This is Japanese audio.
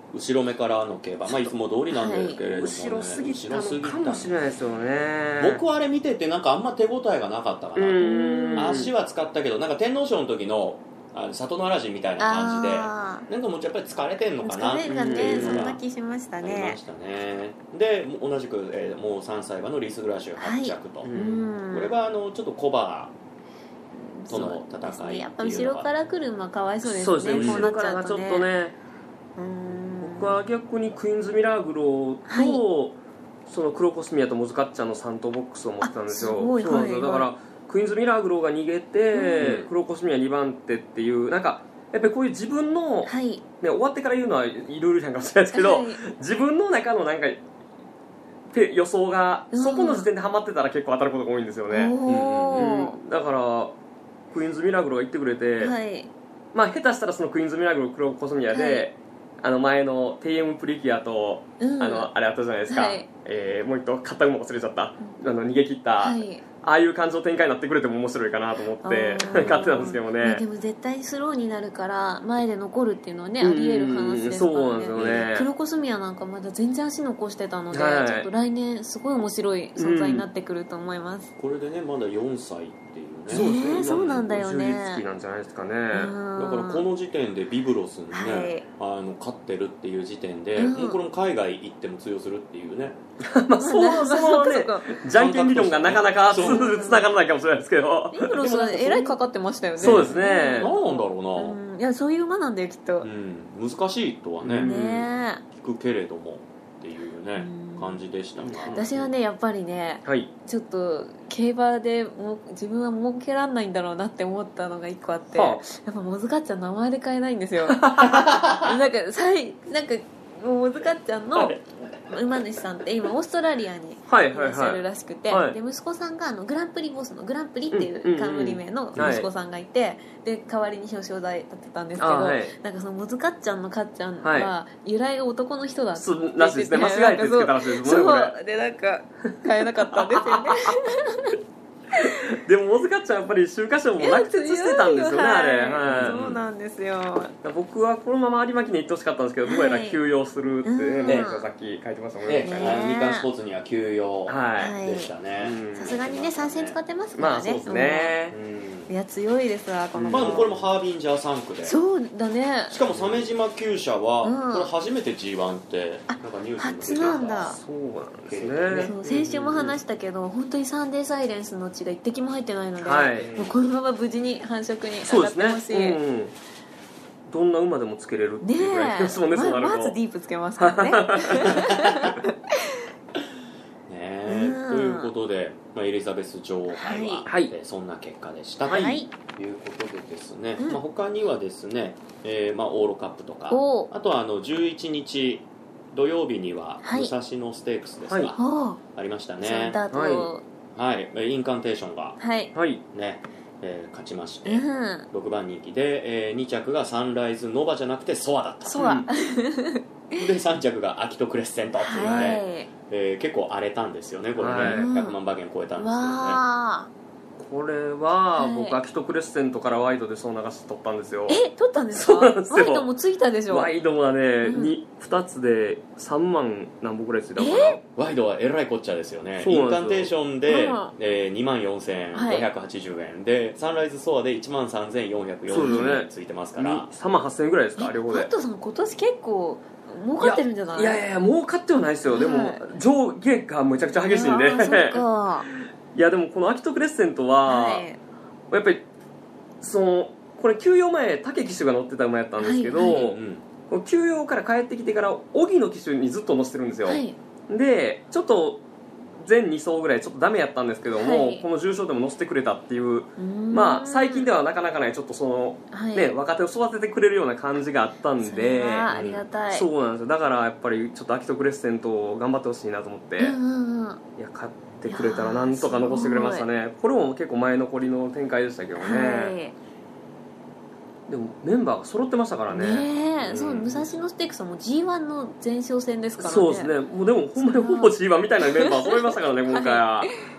後ろ目からの競馬まあいつも通りなんですけれども、ね後ろすぎたのかもしないれないですよね僕はあれ見ててなんかあんま手応えがなかったかな、うん足は使ったけどなんか天皇賞の時のあの里の嵐みたいな感じであなんかもうやっぱり疲れてんのーかな疲っていれうがね、うんそんな気しましたありまねしたねでもう同じく、えーもう3歳馬のリス・グラッシュ8着と、はういんこれはあのちょっとコバそとうの戦いっていうのはですねやっぱ後ろから来る馬かわいそうですねこうな後ろっかちらゃがうちょとっねとねうん僕は逆にクイーンズ・ミラーグローと、はいそのクロコスミアとモズカッチャの3頭ボックスを持ってたんですよあすごいそうなんですよはだいから、クイーンズ・ミラーグローが逃げて、うんクロコスミア2番手っていうなんかやっぱりこういう自分の、ね、はい終わってから言うのはいろいろなんかもしれないですけど、はい自分の中のなんかペ予想が、うんそこの時点でハマってたら結構当たることが多いんですよね、おーうんだからクイーンズ・ミラーグローが言ってくれて、はいまあ下手したらそのクイーンズ・ミラーグルクロコスミアで、はいあの前の TM プリキュアと、うんあのあれあったじゃないですか、はいえーもう一頭買った馬忘れちゃった、あの逃げ切った、はいああいう感情展開になってくれても面白いかなと思あってー買ってたんですけどいやねでも絶対スローになるから前で残るっていうのはねあうんり得る話ですかそうならんですよねね黒コスミアなんかまだ全然足残してたのでちはいょっと来年すごい面白い存在になってくると思いますーこれでねまだ4歳っていうねそうですねえーそうなんだよね充実期なんじゃないですかね、だからこの時点でビブロスにね、はいあの勝ってるっていう時点で、うんもうこれも海外行っても通用するっていうねまあ そそうのそのねじゃんけん理論がなかなかつそうながらないかもしれないですけどリブロスえらいかかってましたよねそうですね何なんだろうんいやそういう馬なんだよきっとうな、うん難しいとはね、うんねえ聞くけれどもっていうね、うん感じでしたが私はねやっぱりねはいちょっと競馬でもう自分は儲けらんないんだろうなって思ったのが一個あって、はやっぱモズカッチャン名前で 変えないんですよなんか最なんかもうモズカッチャンの馬主さんって今オーストラリアにはいいはらいっしゃはるいらしくて、はいで息子さんがあのグランプリボスのグランプリっていうんうんううん冠名の息子さんがいて、で代わりに表彰台立てたんですけあど、はいなんかそのモズカッちゃんのカッちゃんは、は由来が男の人だってそ言っうてらしいですねて間違えてつけたらしいですそもんねうでなんか買えなかったんですよね これでも大塚ちゃんやっぱり週刊賞も落強い筆してたんですよねあれはいはいそうなんですよ僕はこのまま有馬記念行ってほしかったんですけどどうやら休養するってねうん森田さんさっき書いてましたもんで、ねねあの日刊スポーツには休養はでしたね、うんさすがにね参戦使ってますいからねまあそうですねううんいや強いですわこのん子まあでもこれもハービンジャー3区でしそうだねかも鮫島厩舎は、うんこれ初めて G1 ってなんかニュースにも出てた初なんだそうなんですねそうね先週も話したけど本当に「サンデーサイレンス」の血が一滴も入ってないので、はいもうこのまま無事に繁殖にそ上うがでっすてほしいねうんどんな馬でもつけれるってねいうぐらいですもんねえ、 そうなまるとまずディープつけますからねねえうんということで、まあ、エリザベス女王杯は、はいえーそんな結果でした、はいはいということでですね、うんまあ、他にはですね、えーまあ、オーロカップとかおうあとはあの11日土曜日にははい武蔵野ステークスですか、はいおうありましたサねンダーとはいえーインカンテーションがはい、はいね、えー勝ちまして、うん6番人気で、え2着がサンライズノバじゃなくてソアだったそうだ、うんで3着がアキトクレッセントっていうので、はい、えー結構荒れたんですよねこれね、はい100万馬券超えたんですけどねわあこれははい僕アキトクレッセントからワイドでそう流し取ったんですよえ取ったんですかそうなんですよワイドもついたでしょワイドはね、んに2つで3万何本ぐらいついたのかなワイドはえらいこっちゃですよねそうイなんですよンカンテーションで、うんえ2万4580円、でサンライズソアで1万そうだ3440ね円ついてますかにら3万8000円ぐらいですかえ両方マでットさん今年結構儲かってるんじゃないいやいやいや儲かってはないですよ、でもは上下がむちゃくちゃ激しいんであーそっ かいやでもこのアキトクレッセントは、はいやっぱりそのこれ休養前武騎手が乗ってた馬やったんですけど、はいはうんこの休養から帰ってきてから荻野騎手にずっと乗せてるんですよ、はいでちょっと全2走ぐらいちょっとダメやったんですけども、はいこの重賞でも乗せてくれたっていううーんまあ最近ではなかなかないちょっとその、はいね、若手を育ててくれるような感じがあったんそれではありがたいそうなんですよだからやっぱりちょっとアキトクレッセントを頑張ってほしいなと思って、うんうんうんいや勝ってくれたらなんとか残してくれましたねこれも結構前残りの展開でしたけどね、はいでもメンバーが揃ってましたからねねうえんそう武蔵野ステークスはもう G1 の前哨戦ですからねそうですねもうでもほんまにほぼ G1 みたいなメンバー揃いましたからね今回は